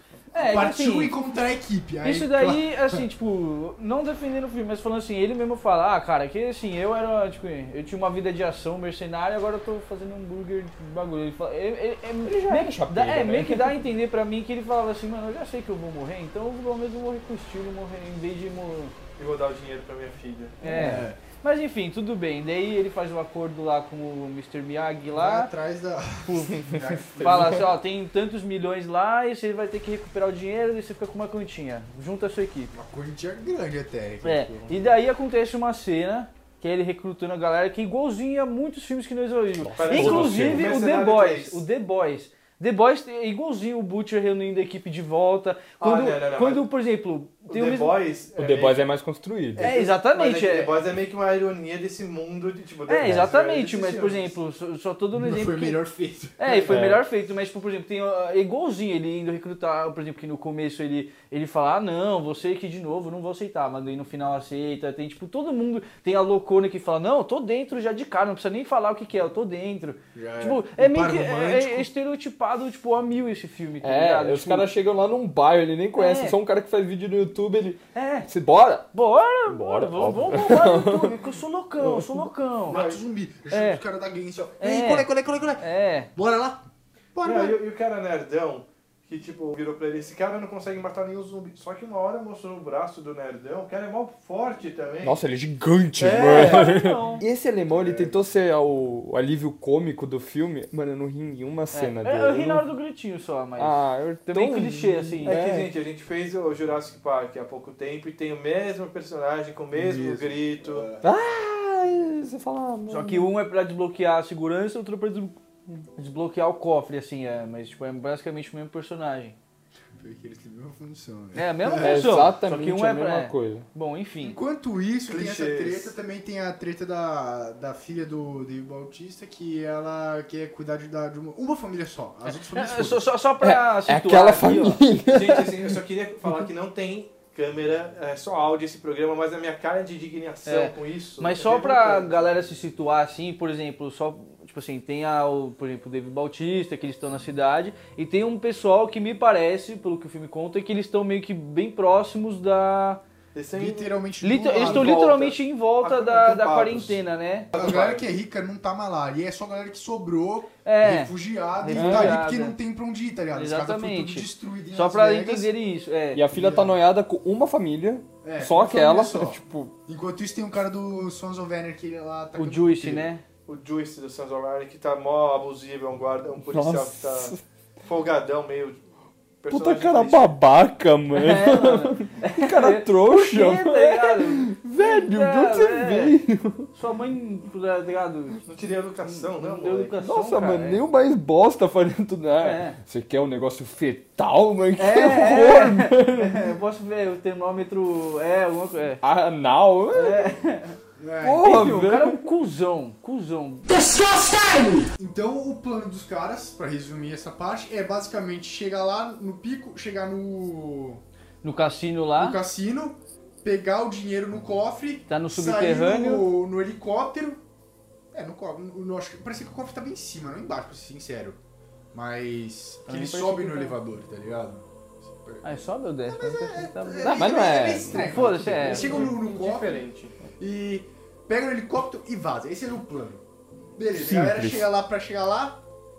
É, Partiu assim, e contra a equipe. Aí, Isso daí, assim, tipo, não defendendo o filme, mas falando assim, ele mesmo fala, ah, cara, que assim, eu era, tipo, eu tinha uma vida de ação mercenária, agora eu tô fazendo hambúrguer de bagulho. Ele, fala, ele, ele- ele- já meio, era que chapeiro, dá, é, né? meio que dá a entender pra mim que ele falava assim, mano, eu já sei que eu vou morrer, então eu vou pelo menos morrer com estilo, morrer em vez de morrer. E vou dar o dinheiro pra minha filha. É. Mas enfim, tudo bem. Daí ele faz um acordo lá com o Mr. Miyagi Vai lá. atrás da. Fala assim, ó, tem tantos milhões lá e você vai ter que recuperar o dinheiro e você fica com uma quantia. Junta a sua equipe. Uma quantia grande até. que tipo, É, foi. e daí acontece uma cena que é ele recrutando a galera que é igualzinha a muitos filmes que nós ouvimos. Parece todo Inclusive filme. o The Mercenário Boys. 3. O The Boys. The Boys é igualzinho o Butcher reunindo a equipe de volta. Quando, Ah, não, não, não, quando por exemplo, O tem o, The mesmo. Boys. O The meio- Boys é mais construído. É, Mas é exatamente. que The É, Boys é meio que uma ironia desse mundo de tipo. The É, Boys, exatamente, né, mas desses por filmes. exemplo, só, só todo no Não um exemplo. foi que- melhor feito. É, e foi É. melhor feito, mas, tipo, por exemplo, tem ó, é igualzinho ele indo recrutar, por exemplo, que no começo ele, ele fala, ah, não, você que de novo, não vou aceitar, mas daí no final aceita, tem, tipo, todo mundo, tem a loucona que fala, não, eu tô dentro já de cara, não precisa nem falar o que que é, eu tô dentro. Já Tipo, era. é Um meio par que, é, é romântico. estereotipado, tipo, a mil esse filme, tá É, ligado? os Tipo, caras chegam lá num bairro, ele nem conhece, É. só um cara que faz vídeo no YouTube, ele. É, Se bora! bora, Bora, bora, vamos óbvio. vamos bombar no YouTube, que eu sou loucão, eu sou loucão. Mata o zumbi. É. Junta os caras da gangue assim, ó. É. Ei, colé, colé, colé, colé. É, Bora lá. Bora, Não, lá. e, o- e o cara nerdão, que tipo, virou pra ele, esse cara não consegue matar nenhum zumbi. Só que uma hora mostrou o braço do nerdão, o cara é mó forte também. Nossa, ele é então. gigante, mano. é, não, não. Esse alemão, ele tentou ser ah, o, o alívio cômico do filme. Mano, eu não ri em uma cena É, dele. eu ri não- na hora do gritinho só, mas... Ah, eu Também tão- clichê, assim. É que, É. gente, a gente fez o Jurassic Park há pouco tempo e tem o mesmo personagem, com o mesmo Mesmo. grito. é. Ah, você fala. Só que um é pra desbloquear a segurança, outro é pra des- desbloquear o cofre, assim, é. Mas, tipo, é basicamente o mesmo personagem. Porque eles têm a mesma função, né? É a mesma É função, exatamente só que um a é pra... mesma é. coisa. Bom, enfim. Enquanto isso, tem essa Clichês. treta, também tem a treta da, da filha do David Bautista, que ela quer cuidar de, da- de uma, uma família só. As outras É, famílias só, foda-se. só, só pra É situar aquela aqui, ó. família. Gente, assim, eu só queria falar que não tem câmera, é só áudio esse programa, mas a minha cara de indignação É, com isso. Mas é só pra revoltante. galera se situar assim, por exemplo, só. Tipo assim, tem a, o, por exemplo, o David Bautista, que eles estão na cidade, e tem um pessoal que me parece, pelo que o filme conta, que eles estão meio que bem próximos da. Eles são em- Literalmente. do Liter- eles lado. estão em Tipo, volta. literalmente em volta Ac- da, da acampados. quarentena, né? A galera que é rica não tá malada. E é só a galera que sobrou, É. refugiada, e tá Refugiada. ali porque não tem pra onde ir, tá ligado? As casas foram tudo Exatamente. destruídas em Só Las pra Vegas. entenderem isso. É. E a filha tá noiada com uma família, É, só uma família aquela. só. Tipo, Enquanto isso tem um cara do Sons of Anarchy que ele lá tá O Juice, né? o Juice do Sons of Anarchy, que tá mó abusivo, é um guarda, é um policial nossa. que tá folgadão, meio. Puta personagem cara triste. babaca, mano. É, mano. Que cara Que, tá trouxa. ligado? Velho, de onde É. você veio? Sua mãe, tá ligado? Não teria educação, né, Não deu moleque? educação, Nossa, cara, mano, é. nem o mais bosta faria tudo. É. né? Você quer um negócio fetal, mano? Que É, horror, mano. É, eu posso ver o termômetro. É, alguma coisa. É. Anal, é. É. Porra, Enfim, o velho. cara é um cuzão, cuzão. Então, o plano dos caras, pra resumir essa parte, é basicamente chegar lá no pico, chegar no, No cassino no lá, cassino, pegar o dinheiro no cofre, tá no sair subterrâneo. no, no helicóptero. É, no cofre. no- no- acho que- Parece que o cofre tava em cima, não embaixo, pra ser sincero. Mas. Que Também ele parece sobe que no tá. elevador, tá ligado? Ah, é só meu 10. Não, mas não é- meio estranho, Foda-se, é. Eles um chegam no, no cofre, Diferente. e pega o helicóptero e vaza. Esse era o plano. Beleza, a Simples. galera chega lá pra chegar lá,